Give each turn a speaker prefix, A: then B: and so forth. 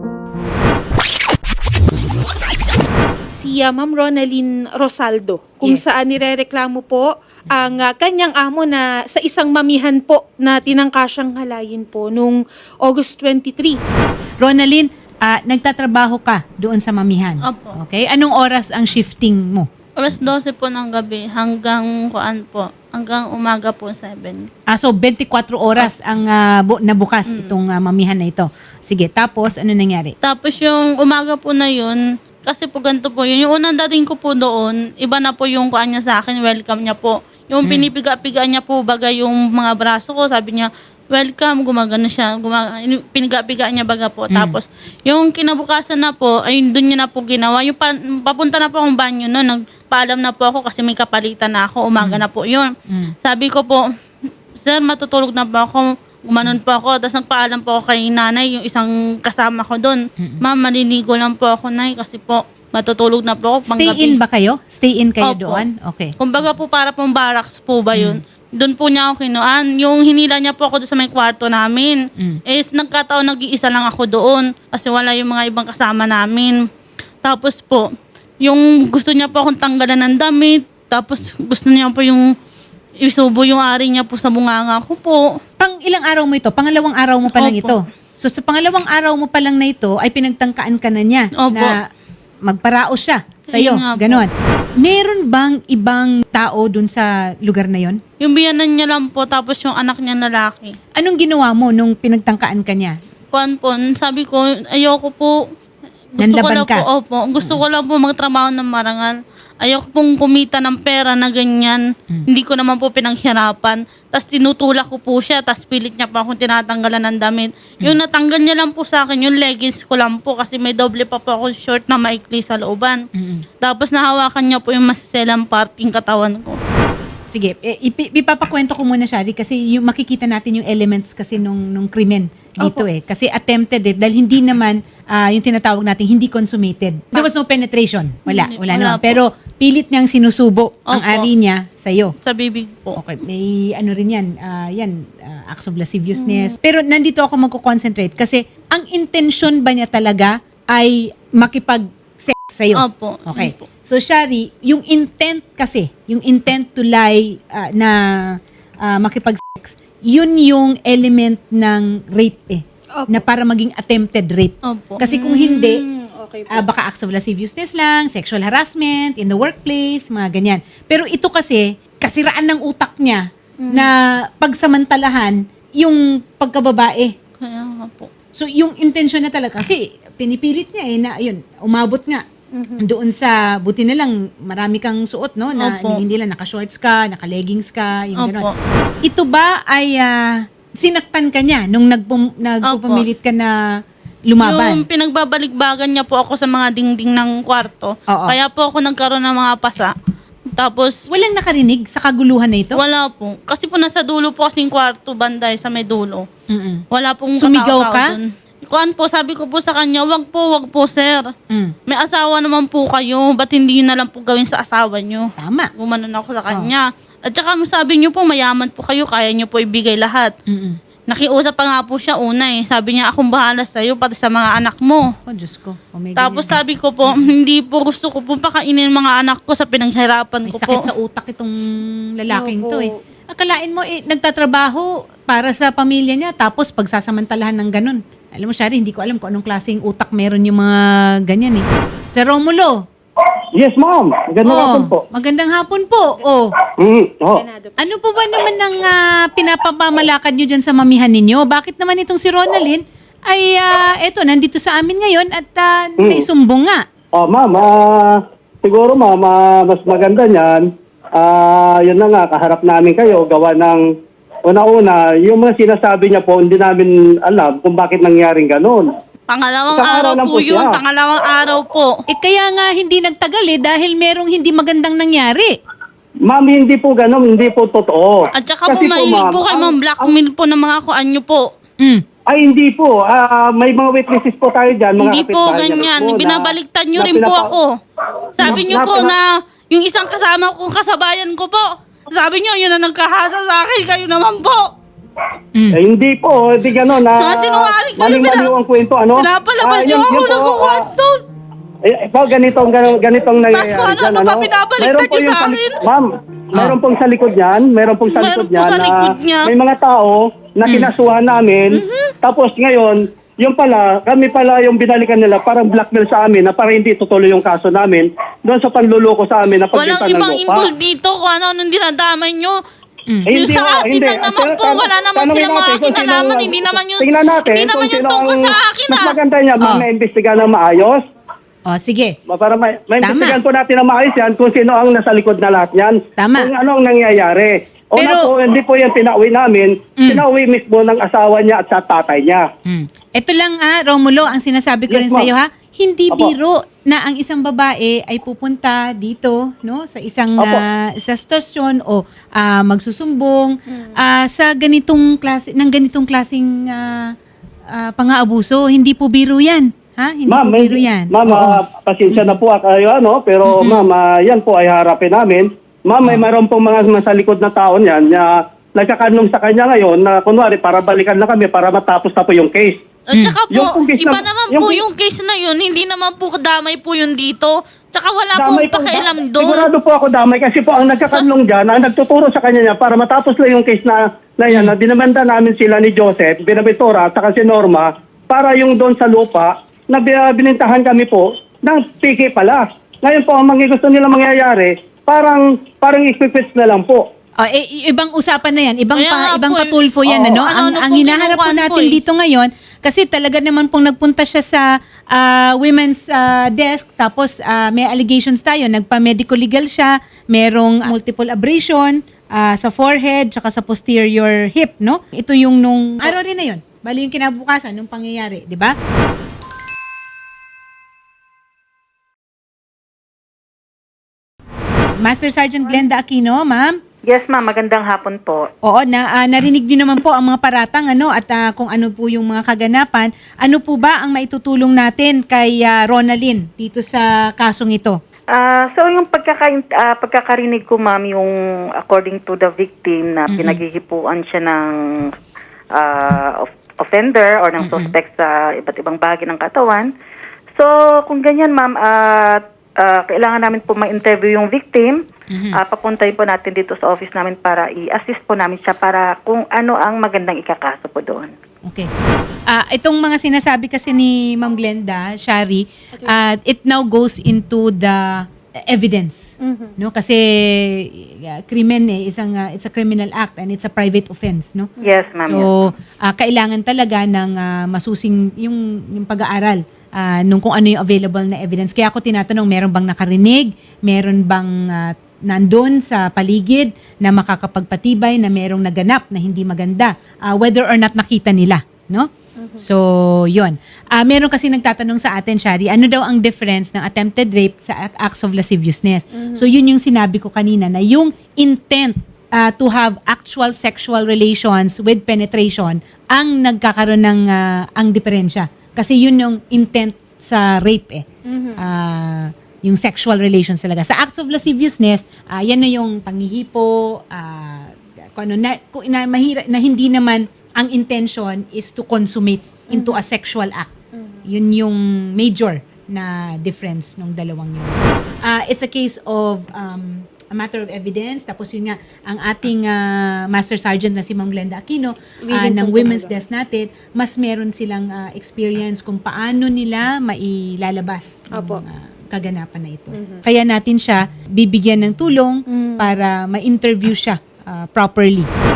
A: si uh, Ma'am Ronaldine Rosaldo kung
B: Yes.
A: saan nirereklamo po ang uh, kanyang amo na sa isang mamihan po na tinangka siyang halayin po nung August 23.
B: Ronalyn, ah, nagtatrabaho ka doon sa mamihan.
C: Opo.
B: Okay? Anong oras ang shifting mo?
C: alas 12 po ng gabi hanggang kuan po, hanggang umaga po 7.
B: Ah, so 24 oras ang ah, bu- nabukas itong ah, mamihan na ito. Sige, tapos ano nangyari?
C: Tapos yung umaga po na yun, kasi po ganito po yun. Yung unang dating ko po doon, iba na po yung kuan niya sa akin, welcome niya po. Yung pinipiga-piga niya po baga yung mga braso ko, sabi niya, welcome, gumagano siya, gumaga, piniga-piga niya baga po. Tapos, yung kinabukasan na po, ay doon niya na po ginawa. Yung pa- papunta na po akong banyo noon, nagpaalam na po ako kasi may kapalitan na ako, umaga na po yun. Sabi ko po, sir, matutulog na po ako. Gumanon po ako. Tapos nagpaalam po ako kay nanay, yung isang kasama ko doon. Ma'am, maliligo lang po ako, nay, kasi po matutulog na po ako
B: Stay in ba kayo? Stay in kayo
C: Opo.
B: doon? Okay.
C: Kumbaga po para pong barracks po ba yun? Doon po niya ako kinuan. Yung hinila niya po ako doon sa may kwarto namin.
B: Mm.
C: Eh, nagkataon nag-iisa lang ako doon. Kasi wala yung mga ibang kasama namin. Tapos po, yung gusto niya po akong tanggalan ng damit. Tapos gusto niya po yung isubo yung ari niya po sa bunganga ko po.
B: Pang ilang araw mo ito? Pangalawang araw mo pa lang
C: Opo.
B: ito? So sa pangalawang araw mo pa lang na ito ay pinagtangkaan ka na niya
C: Opo.
B: na magparaos siya sa iyo.
C: Ayun nga po.
B: Ganon. Meron bang ibang tao dun sa lugar na yon?
C: Yung biyanan niya lang po, tapos yung anak niya lalaki.
B: Anong ginawa mo nung pinagtangkaan ka niya?
C: Kuan po, sabi ko, ayoko po. Gusto ko
B: Nanlaban
C: lang
B: ka?
C: po, opo. Gusto ko lang po magtrabaho ng marangal. Ayoko pong kumita ng pera na ganyan.
B: Hmm.
C: Hindi ko naman po pinaghirapan. Tapos tinutulak ko po siya, tapos pilit niya pa akong tinatanggalan ng damit.
B: Hmm.
C: Yung natanggal niya lang po sa akin, yung leggings ko lang po kasi may doble pa po akong short na maikli sa looban.
B: Mm-mm.
C: Tapos nahawakan niya po yung masiselang parting katawan ko.
B: Sige, eh, ipi- ipapakwento ko muna siya kasi yung makikita natin yung elements kasi nung nung krimen dito
A: Opo.
B: eh. Kasi attempted eh dahil hindi naman ah, yung tinatawag natin hindi consummated. There was no penetration. Wala,
C: Hindi,
B: wala,
C: wala
B: naman.
C: po.
B: Pero pilit niyang sinusubo ang
C: Opo.
B: ari niya sa iyo.
C: Sa bibig po.
B: Okay, may ano rin yan, ah, yan, ah, acts of lasciviousness. Pero nandito ako magko-concentrate kasi ang intention ba niya talaga ay makipag-sex sa'yo?
C: Opo.
B: Okay.
C: Opo.
B: So, Shari, yung intent kasi, yung intent to lie ah, na ah, makipag-sex, yun yung element ng rape eh.
A: Opo.
B: Na para maging attempted rape.
C: Opo.
B: Kasi kung hindi,
A: Hmm, okay po.
B: Ah, baka acts of lasciviousness lang, sexual harassment in the workplace, mga ganyan. Pero ito kasi, kasiraan ng utak niya na pagsamantalahan yung pagkababae.
C: Kaya nga po.
B: So, yung intention na talaga, kasi pinipilit niya eh, na yun, umabot nga doon sa, buti na lang, marami kang suot, no? Na
C: Opo.
B: hindi lang naka-shorts ka, naka-leggings ka, yung gano'n. Ito ba ay ah, sinaktan ka niya nung nagpum- nagpupumilit ka na lumaban?
C: Yung pinagbabalikbagan niya po ako sa mga dingding ng kwarto.
B: Oo.
C: Kaya po ako nagkaroon ng mga pasa. Tapos,
B: Walang nakarinig sa kaguluhan na ito?
C: wala po. Kasi po nasa dulo po kasing kwarto, banday, sa may dulo.
B: Mm-mm.
C: Wala pong
B: Sumigaw
C: katao-tao
B: ka?
C: dun. Kuan po, sabi ko po sa kanya, wag po, wag po, sir.
B: Mm.
C: May asawa naman po kayo. Ba't hindi nyo na lang po gawin sa asawa nyo?
B: Tama.
C: Gumanon ako sa kanya. At saka sabi nyo po, mayaman po kayo, kaya nyo po ibigay lahat.
B: Mm-mm.
C: Nakiusap pa nga po siya una eh. Sabi niya, akong bahala sa'yo, pati sa mga anak mo.
B: Oh, Diyos ko. Oh, may
C: Tapos
B: ganyan.
C: sabi ko po, hindi po gusto ko po pakainin mga anak ko sa pinaghirapan
B: may
C: ko
B: sakit
C: po.
B: sa utak itong lalaking
A: Opo.
B: to eh. Akalain mo eh, nagtatrabaho para sa pamilya niya tapos pagsasamantalahan ng ganun. Alam mo, Shari, hindi ko alam kung anong klaseng utak meron yung mga ganyan eh. Sir Romulo.
D: Yes, ma'am. Magandang
B: oh,
D: hapon po.
B: Magandang hapon po. Oh.
D: Mm, oh.
B: Ano po ba naman ng uh, pinapamalakad nyo dyan sa mamihan ninyo? Bakit naman itong si Ronaldin ay ah, eto, nandito sa amin ngayon at ah, may sumbong nga.
D: Ah, ma'am, ah, siguro ma'am, ah, mas maganda niyan, ah, yun na nga, kaharap namin kayo, gawa ng, una-una, yung mga sinasabi niya po, hindi namin alam kung bakit nangyaring ganun.
C: Pangalawang
D: araw
C: araw po
D: po
C: yun.
D: siya.
C: Pangalawang araw po.
B: Eh kaya nga hindi nagtagal eh dahil merong hindi magandang nangyari.
D: Ma'am, hindi po ganun, hindi po totoo.
C: At saka po
D: Kasi
C: mahilig po kayo
D: ang-
C: mga blackmail po ng mga kuan nyo po.
B: Mm.
D: Ay, hindi po. Ah, may mga witnesses po tayo dyan. Mga
C: Hindi po ganyan.
D: po na-
C: Binabaliktad nyo
D: na
C: rin po
D: pinapa-
C: ako. Sabi
D: Na-
C: nyo
D: na-
C: po
D: na-
C: na yung isang kasama kong kasabayan ko po. Sabi nyo, yun na nagkahasa sa akin. Kayo naman po.
B: Mm.
D: Eh, hindi po, hindi gano'n. Na,
C: So, sinungaling kayo,
D: Maling-maliw
C: pina-
D: ang kwento, ano?
C: Pinapalabas
D: Ah, yun-
C: ako
D: po,
C: nagkukwento.
D: ah, eh, ito, ganitong, ganitong, ganitong nangyayari
C: Tapos ano,
D: dyan,
C: ano pa pinabaliktad
D: Meron po yung
C: sa
D: sa
C: akin?
D: Ma'am, meron pong sa likod niyan, meron pong sa
C: Meron
D: likod
C: po
D: niyan
C: sa
D: na
C: likod niya.
D: may mga tao na
C: Mm.
D: kinasuhan namin.
C: Mm-hmm.
D: Tapos ngayon, yung pala, kami pala yung binalikan nila, parang blackmail sa amin na para hindi tutuloy yung kaso namin doon sa panluloko sa amin na
C: Walang
D: pagbenta ng
C: ibang
D: lupa.
C: involved dito kung ano-anong dinadamay nyo.
D: Eh,
C: Yung
D: hindi
C: sa
D: nga,
C: atin
D: hindi.
C: lang naman po, wala naman silang mga kinalaman,
D: sino-
C: hindi naman yun-
D: Tingnan natin
C: hindi
D: kung
C: naman yun tungkol sa akin,
D: Mas
C: ah.
D: maganda niya,
B: Oh.
D: ma-imbestiga ng maayos.
B: O, sige.
D: Ma- Para ma- ma-imbestigahan
B: Tama.
D: po natin ng maayos yan kung sino ang nasa likod na lahat yan.
B: Tama.
D: Kung ano ang nangyayari. O
B: Pero-
D: na po, hindi po yan pinauwi namin.
B: Mm.
D: Pinauwi mismo ng asawa niya at sa tatay niya.
B: Mm. Ito lang ah, Romulo, ang sinasabi ko
D: Yes,
B: rin sa iyo ha, hindi
D: Apo.
B: biro na ang isang babae ay pupunta dito, no, sa isang
D: Apo.
B: ah, sa stasyon o ah, magsusumbong ah, sa ganitong klase ng ganitong klasing ah, ah, pang-aabuso. Hindi po biro 'yan, ha? Hindi
D: Ma'am,
B: po
D: may-
B: biro 'yan.
D: ma'am, ah, pasensya na po kayo, ano, pero ma'am, ah, yan po ay harapin namin. Ma'am, may meron pong mga nasa likod na tao niyan na nagkakanong sa kanya ngayon na kunwari para balikan na kami para matapos na po yung case.
C: At saka po,
D: Yung pong case
C: iba
D: na-
C: naman
D: yung
C: po yung case na yun, hindi naman po damay po yun dito. Tsaka wala
D: Damay
C: pong pakialam doon.
D: Sigurado po ako damay kasi po ang nagkakanlong dyan, ang nagtuturo sa kanya niya para matapos lang yung case na, na yan, na dinamanda namin sila ni Joseph, Binabitora, at saka si Norma, para yung doon sa lupa, na bi- binintahan kami po ng PK pala. Ngayon po, ang mga gusto nila mangyayari, parang, parang equipment na lang po.
B: Oh, eh, ibang usapan na yan, ibang
C: Kaya
B: pa, ibang
C: po, eh.
B: patulfo yan,
D: Oo.
B: ano?
C: Ano-ano
B: ang ang
C: pong
B: hinahanap po
C: kinukuhan
B: natin
C: po, eh.
B: dito ngayon, kasi talaga naman pong nagpunta siya sa ah, women's ah, desk, tapos ah, may allegations tayo, nagpa-medical legal siya, merong multiple abrasion ah, sa forehead, tsaka sa posterior hip, no? Ito yung nung araw rin na yun. Bali yung kinabukasan, nung pangyayari, di ba? Master Sergeant Glenda Aquino, ma'am.
E: Yes, ma'am. Magandang hapon po.
B: Oo, na, ah, narinig niyo naman po ang mga paratang ano at ah, kung ano po yung mga kaganapan. Ano po ba ang maitutulong natin kay ah, Ronalyn dito sa kasong ito?
E: Ah, so yung pagkaka ah, pagkakarinig ko, ma'am, yung according to the victim na pinaghihipuan siya ng ah, of- offender or ng suspect sa iba't ibang bahagi ng katawan. So, kung ganyan, ma'am, at ah, kailangan namin po ma-interview yung victim. Ah, papuntahin po natin dito sa office namin para i-assist po namin siya para kung ano ang magandang ikakaso po doon.
B: Okay. Ah, itong mga sinasabi kasi ni Ma'am Glenda, Shari, ah, it now goes into the evidence. No? Kasi yeah, krimen eh, isang, ah, it's a criminal act and it's a private offense. No?
E: Yes, ma'am.
B: So, ah, kailangan talaga ng ah, masusing yung, yung pag-aaral ah, nung kung ano yung available na evidence. Kaya ako tinatanong, meron bang nakarinig? Meron bang ah, nandun sa paligid na makakapagpatibay na merong naganap na hindi maganda? Ah, whether or not nakita nila. No? So, yun. Ah, meron kasi nagtatanong sa atin, Shari, ano daw ang difference ng attempted rape sa acts of lasciviousness? So, yun yung sinabi ko kanina na yung intent uh, to have actual sexual relations with penetration ang nagkakaroon ng uh, ang diferensya. Kasi yun yung intent sa rape eh. Ah, yung sexual relations talaga. Sa acts of lasciviousness, ah, yan na yung panghihipo, ah, kung ano, na, kung na, mahira, na hindi naman ang intention is to consummate into a sexual act. Yun yung major na difference ng dalawang yun. Ah, it's a case of um, a matter of evidence. Tapos yun nga, ang ating ah, Master Sergeant na si Ma'am Glenda Aquino ah, ng Women's Desk natin, mas meron silang ah, experience kung paano nila mailalabas
A: Apo.
B: ang ah, kaganapan na ito. Kaya natin siya bibigyan ng tulong para ma-interview siya ah, properly.